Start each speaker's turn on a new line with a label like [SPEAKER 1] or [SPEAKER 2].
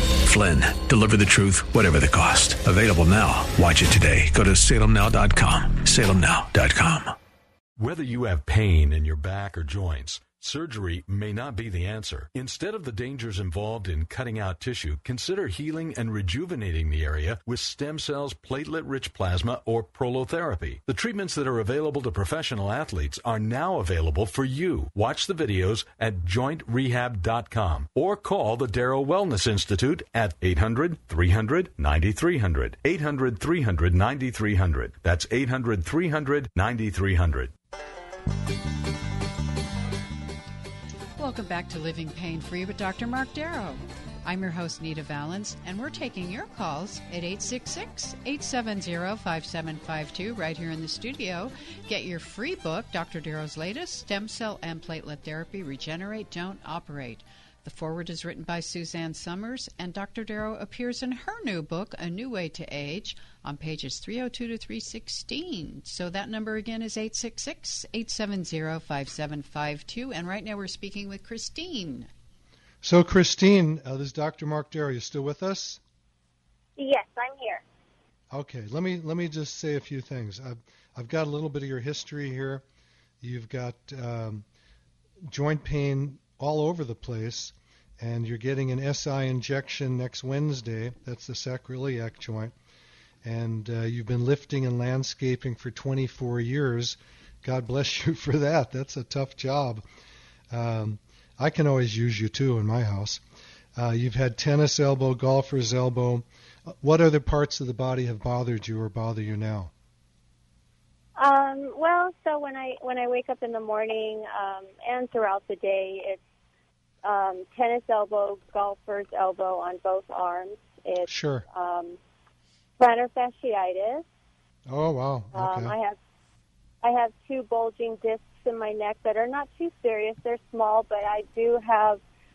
[SPEAKER 1] Flynn, deliver the truth, whatever the cost. Available now. Watch it today. Go to salemnow.com. Salemnow.com.
[SPEAKER 2] Whether you have pain in your back or joints, surgery may not be the answer. Instead of the dangers involved in cutting out tissue, consider healing and rejuvenating the area with stem cells, platelet rich plasma, or prolotherapy. The treatments that are available to professional athletes are now available for you. Watch the videos at jointrehab.com or call the Darrow Wellness Institute at 800 300 9300. 800 300 9300. That's 800 300 9300.
[SPEAKER 3] Welcome back to Living Pain Free with Dr. Mark Darrow. I'm your host, Nita Valens, and we're taking your calls at 866 870 5752 right here in the studio. Get your free book, Dr. Darrow's latest Stem Cell and Platelet Therapy Regenerate, Don't Operate. The forward is written by Suzanne Somers, and Dr. Darrow appears in her new book, A New Way to Age, on pages 302 to 316. So that number again is 866 870 5752. And right now we're speaking with Christine.
[SPEAKER 4] So, Christine, uh, this is Dr. Mark Darrow. You still with us?
[SPEAKER 5] Yes, I'm here.
[SPEAKER 4] Okay, let me let me just say a few things. I've I've got a little bit of your history here. You've got um, joint pain all over the place, and you're getting an SI injection next Wednesday. That's the sacroiliac joint, and uh, you've been lifting and landscaping for 24 years. God bless you for that. That's a tough job. Um, I can always use you too in my house. Uh, you've had tennis elbow, golfer's elbow. What other parts of the body have bothered you or bother you now?
[SPEAKER 5] Um, well, so when I when I wake up in the morning um, and throughout the day, it's um, tennis elbow, golfer's elbow on both arms. It's
[SPEAKER 4] Sure.
[SPEAKER 5] um, plantar fasciitis.
[SPEAKER 4] Oh wow.
[SPEAKER 5] Um, I have I have two bulging discs in my neck that are not too serious. They're small, but I do have